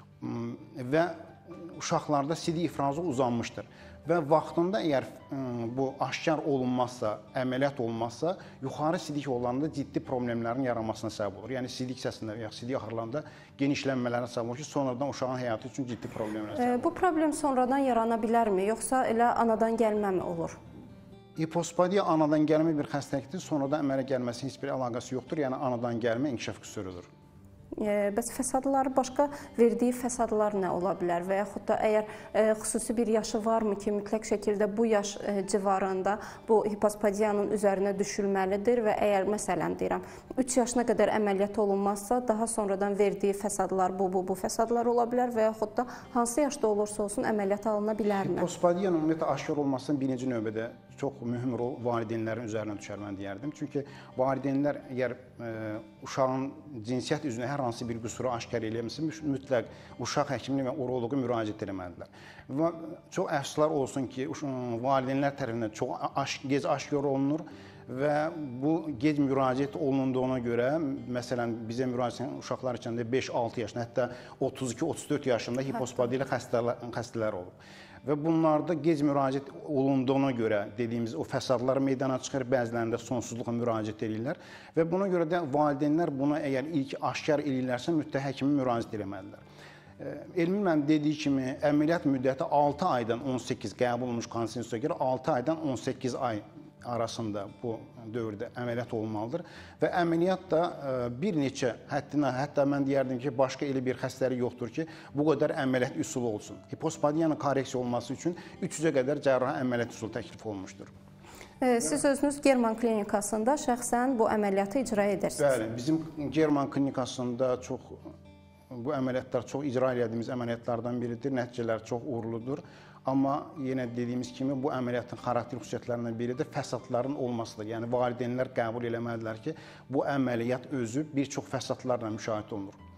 və uşaqlarda sidik ifrazı uzanmışdır və vaxtında əgər bu aşkar olunmazsa, əməliyyat olunmazsa, yuxarı sidik yollarında ciddi problemlərin yaranmasına səbəb olur. Yəni sidik hissəsində ya sidik axarlarında genişlənmələrə səbəb olur ki, sonradan uşağın həyatı üçün ciddi problemlər səbəb olur. Bu problem sonradan yarana bilərmi, yoxsa elə anadan gəlməmi olur? Hipospadiya anadan gəlmə bir xəstəlikdir. Sonradan əmələ gəlməsinin heç bir əlaqəsi yoxdur. Yəni anadan gəlmə inkişaf qüsurudur. Bəs fəsadları başqa verdiyi fəsadlar nə ola bilər? Və yaxud da əgər xüsusi bir yaşı varmı ki, mütləq şəkildə bu yaş civarında bu hipospadiyanın üzərinə düşülməlidir? Və əgər məsələn deyirəm 3 yaşına qədər əməliyyat olunmazsa, daha sonradan verdiyi fəsadlar bu bu bu fəsadlar ola bilər? Və yaxud da hansı yaşda olursa olsun əməliyyat alına bilərmi? Hipospadiyanın ümumiyyətlə aşkar olmasının birinci növbədə çox mühüm rol valideynlərin üzərinə düşər mən deyərdim. Çünki valideynlər əgər ə, uşağın cinsiyyət üzrə hər hansı bir qüsuru aşkar eləmirsə, mütləq uşaq həkimliyi və uroloqa müraciət etməlidirlər. Və çox əfsuslar olsun ki, valideynlər tərəfindən çox aş gec aşkar olunur və bu gec müraciət olunduğuna görə, məsələn, bizə müraciət edən uşaqlar içində 5-6 yaşında, hətta 32-34 yaşında hipospadiya xəstələr xəstələr olub. Və bunlarda gec müraciət olunduğuna görə dediyimiz o fəsadlar meydana çıxır, bəzilərində sonsuzluğa müraciət edirlər və buna görə də valideynlər bunu əgər ilk aşkar edirlərsə mütləq həkimə müraciət etməlidirlər. Elmin müəllim dediyi kimi əməliyyat müddəti 6 aydan 18 qəbul olunmuş konsensusa görə 6 aydan 18 ay arasında bu dövrdə əməliyyat olunmalıdır və əməliyyat da e, bir neçə həddinə, hətta mən deyərdim ki, başqa elə bir xəstəlik yoxdur ki, bu qədər əməliyyat üsulu olsun. Hipospadiyanın korreksiya olması üçün 300-ə qədər cərrahi əməliyyat üsulu təklif olunmuşdur. Siz özünüz German klinikasında şəxsən bu əməliyyatı icra edirsiniz. Bəli, bizim German klinikasında çox bu əməliyyatlar çox icra etdiyimiz əməliyyatlardan biridir. Nəticələr çox uğurludur. Amma yenə dediyimiz kimi bu əməliyyatın xarakter xüsusiyyətlərindən biri də fəsadların olmasıdır. Yəni valideynlər qəbul eləməlidirlər ki, bu əməliyyat özü bir çox fəsadlarla müşahidə olunur.